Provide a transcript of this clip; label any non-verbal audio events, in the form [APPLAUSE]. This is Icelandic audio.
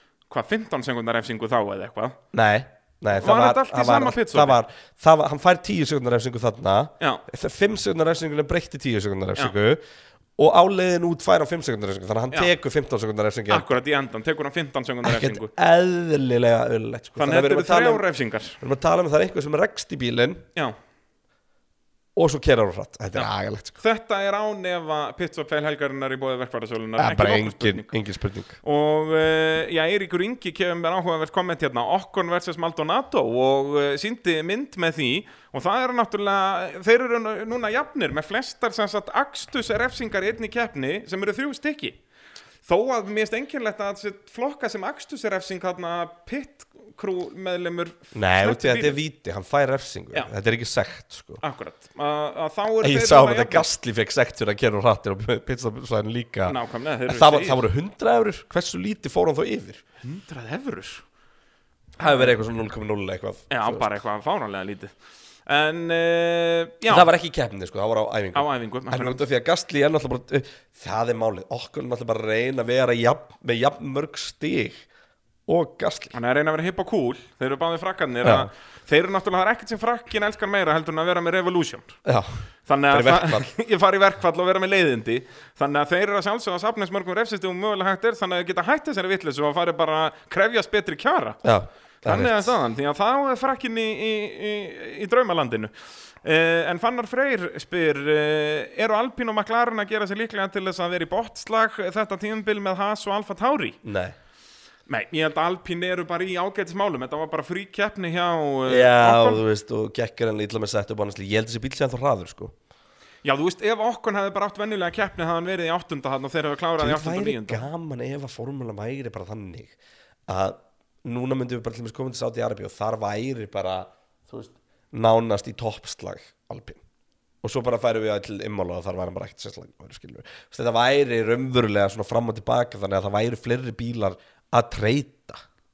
hvað, 15 sekundar refsingu þá eða eitthvað nei, nei, það Var var, þetta allt í það var, sama pitstopi? það var, það var hann fær 10 sekundar refsingu þarna Já. 5 sekundar refsingunni breytti 10 sekundar refsingu og á leiðin út fær hann 5 sekundar refsingu þannig að hann Já. tekur 15 sekundar refsingu Akkurat í endan, tekur hann 15 sekundar ekkert refsingu eðlilega öllegt sko. Þannig að við erum að þetta eru tala um- þrjá refsingar við erum að tala um að það er einhver sem rekst í bílinn Já og svo kerar hann hratt þetta er agalegt sko. Þetta er án efa pizza feil helgarinnar í bóði verkvarðasölunar það er bara engin, engin spurning Og uh, já, Eiríkur Ingi kemur með áhugavert komment hérna Okkon vs. Maldonado og uh, síndi mynd með því og það eru náttúrulega, þeir eru nú- núna jafnir með flestar sem sagt akstus refsingar í einni keppni sem eru þrjú stykki þó að mér er einkennlegt að þessi flokka sem akstus refsing þarna pit crew meðlemur Nei, snerti út í að þetta er bílinn. víti, hann fær refsingu Já. Þetta er ekki sekt, sko Akkurat, að, að þá eru Ég þeir sá núna að þetta jafnir. gastli fekk sekt fyrir að gera hrattir og pizzasvæðin líka Nákvæmlega, þeir En eru það, var, segir. það voru 100 eurur, hversu lítið fór hann þá yfir? 100 efurur Það hefur verið eitthvað svona 0,0 eitthvað Já, þú veist. bara eitthvað fáranlega lítið En, uh, já, En Það var ekki í keppni, sko, það var á á æfingu æfingu En út af því að gastli er náttúrulega bara uh, Það er málið, okkur er náttúrulega bara að reyna að vera jafn, með jafn mörg stig og gastli Hann er að reyna að vera hipp og cool Þeir eru báðið frakkanir Já. að, Þeir eru náttúrulega, það er ekkert sem frakkin elskar meira heldur en að vera með Revolution Já, Þannig Fara í að [LAUGHS] ég fari í verkfall og vera með leiðindi Þannig að þeir eru að sjálfsögða að safna eins mörgum refsistum mögulega hægt er Þannig að þeir geta hætt þessari vitleysu og fari bara að krefjast betri kjara já það Þannig er að staðan, því að þá er frakkin í, í, í, í draumalandinu Uh, en Fannar Freyr spyr uh, eru Alpín og McLaren að gera sér líklega til þess að vera í botslag þetta tíðumbil með Haas og Alfa Tauri? Nei Nei, ég held að Alpín eru bara í ágætismálum Þetta var bara frí keppni hjá uh, Já, og Ocon. þú veist, og gekkar hann illa með sett upp annars, ég held þessi bíl sem þá hraður, sko Já, þú veist, ef okkur hefði bara átt venjulega keppni það hann verið í áttunda hann og þeir hefur klárað í Það áttunda og væri níunda gaman ef að formúlan væri bara þannig að núna myndum við bara til þess komið til Saudi Arabi og þar væri bara þú veist, nánast í toppslag Alpin og svo bara færum við að til Immola og þar væri hann bara ekkert sérslega þetta væri raunverulega svona fram og tilbaka þannig að það væri fleiri bílar að treyta